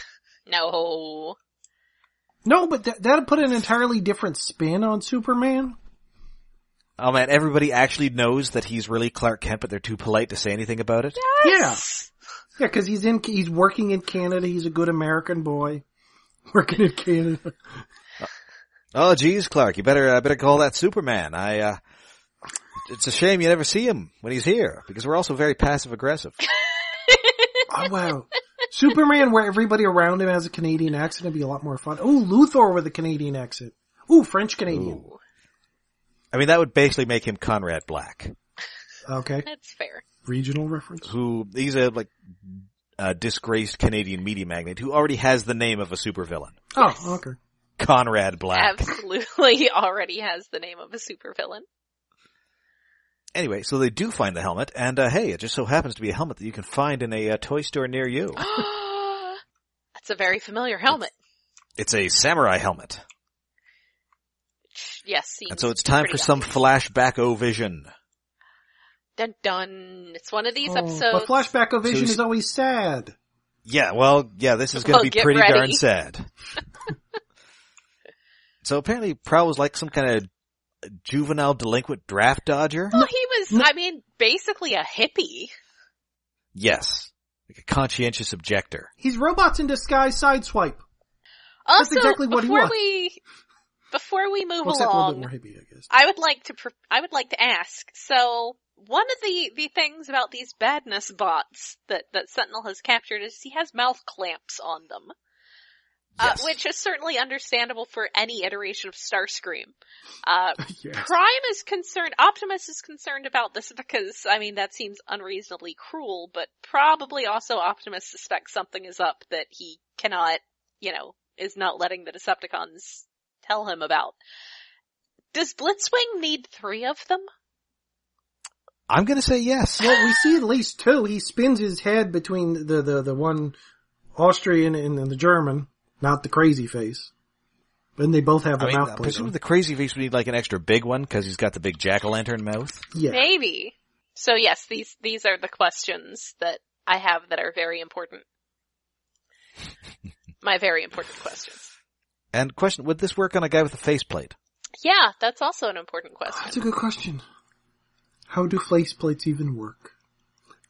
No. No, but that that'd put an entirely different spin on Superman. Oh man, everybody actually knows that he's really Clark Kent, but they're too polite to say anything about it. Yeah, yeah, because he's in he's working in Canada. He's a good American boy working in Canada. Oh, geez, Clark, you better uh, better call that Superman. I. uh It's a shame you never see him when he's here because we're also very passive aggressive. Oh wow, Superman where everybody around him has a Canadian accent would be a lot more fun. Oh, Luthor with a Canadian accent. Ooh, French Canadian. I mean, that would basically make him Conrad Black, Okay, That's fair. regional reference. who he's a like a disgraced Canadian media magnate who already has the name of a supervillain, Oh, okay. Conrad Black. Absolutely already has the name of a supervillain. Anyway, so they do find the helmet, and uh, hey, it just so happens to be a helmet that you can find in a uh, toy store near you. That's a very familiar helmet. It's a samurai helmet, Yes, seems and so it's time for pretty some obvious. flashback o vision. Dun dun. It's one of these Oh, episodes. but flashback of vision he's- is always sad. Yeah, well, yeah, this is going Well, to be get pretty ready. darn sad. so apparently, Prowl was like some kind of juvenile delinquent draft dodger. well, Oh, he was, I mean, basically a hippie. Yes, like a conscientious objector. He's robots in disguise sideswipe. Also, exactly what he before was. we, before we move Well, except a little bit along, more hippie, I guess. I would like to pr- I would like to ask. So one of the the things about these badness bots that that Sentinel has captured is he has mouth clamps on them, Yes. uh, which is certainly understandable for any iteration of Starscream. Uh, Yes. Prime is concerned. Optimus is concerned about this because I mean that seems unreasonably cruel, but probably also Optimus suspects something is up that he cannot, you know, is not letting the Decepticons tell him about. Does Blitzwing need three of them? I'm gonna say yes. Well, we see at least two. He spins his head between the, the, the one Austrian and, and the German, not the crazy face. Then they both have the I mean, mouth plate. presumably on. the crazy face would need like an extra big one because he's got the big jack o' lantern mouth. Yeah. Maybe. So yes, these these are the questions that I have that are very important. My very important questions. And question: Would this work on a guy with a faceplate? Yeah, that's also an important question. That's a good question. How do face plates even work?